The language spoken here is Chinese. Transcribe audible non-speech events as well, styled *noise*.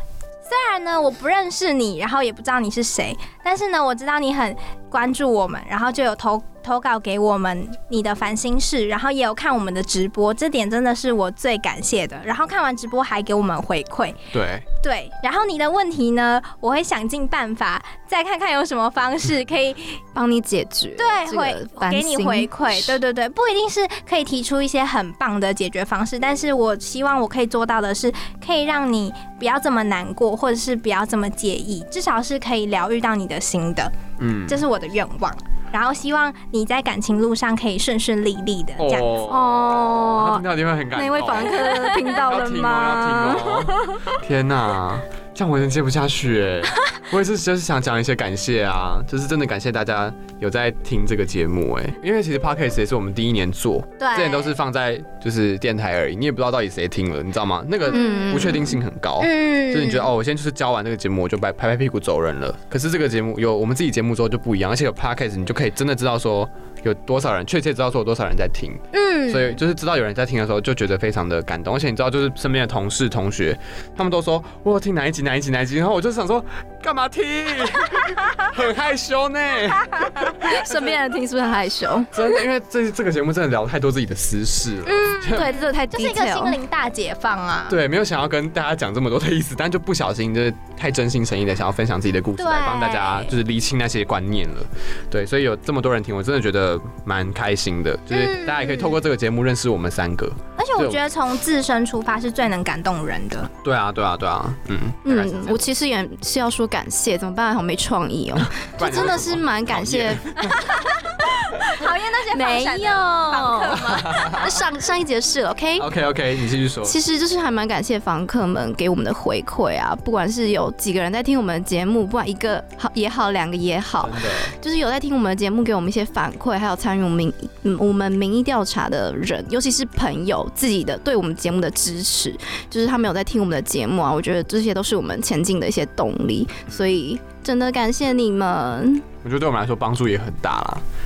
虽然呢我不认识你，然后也不知道你是谁，但是呢我知道你很关注我们，然后就有投投稿给我们你的烦心事，然后也有看我们的直播，这点真的是我最感谢的。然后看完直播还给我们回馈，对，对。然后你的问题呢，我会想尽办法再看看有什么方 *laughs* 式可以帮你解决，对，这回个烦给你心回馈，对对对，不一定是可以提出一些很棒的解决方式，但是我希望我可以做到的是，可以让你不要这么难过，或者是不要这么介意，至少是可以疗愈到你的心的，嗯这是我的愿望。然后希望你在感情路上可以顺顺利利的这样。哦，他哦听，到一定会很感动。那位房客听到 *laughs* 要了听吗？哦，要听哦。天哪，这样我有点接不下去哎。我也是，就是想讲一些感谢啊，就是真的感谢大家有在听这个节目哎，因为其实 podcast 也是我们第一年做，对，之前都是放在就是电台而已，你也不知道到底谁听了，你知道吗？那个嗯不确定性很高。嗯就是你觉得哦，我先就是教完这个节目，我就拍拍拍屁股走人了。可是这个节目有我们自己节目之后就不一样，而且有 podcast，你就可以真的知道说有多少人，确切知道说有多少人在听。嗯所以就是知道有人在听的时候，就觉得非常的感动。而且你知道，就是身边的同事同学，他们都说我有听哪一集哪一集哪一集，然后我就想说干嘛听， *laughs* 很害羞呢。 *laughs* 身边人听是不是很害羞？真的，因为这这个节目真的聊太多自己的私事了。对，这个太 d 嗯就 e 是 t 一个心灵大解放啊。对，没有想要跟大家讲这么多的意思，但就不小心就是太真心诚意的想要分享自己的故事，对来帮大家就是厘清那些观念了。对，所以嗯有这么多人听，我真的觉得蛮开心的。就是大家也可以透过这个节目认识我们三个。而且我觉得从自身出发是最能感动人的。对啊，对啊，对啊，嗯大概是这嗯样，我其实也是要说感谢，怎么办？好没创意哦，不然你真的为什是么蛮感讨谢厌。讨厌那些 *laughs* 放没闪的有访客 *laughs* 吗？上上一节是 OK。 OK OK，你继续说。其实就是还蛮感谢房客们给我们的回馈啊，不管是有几个人在听我们的节目，不管一个好也好，两个也好真，的，就是有在听我们的节目，给我们一些反馈，还有参与我们民嗯我们民意调查的人，尤其是朋友自己的对我们节目的支持，就是他们有在听我们的节目啊，我觉得这些都是我们前进的一些动力，所以真的感谢你们。我觉得对我们来说帮助也很大啦，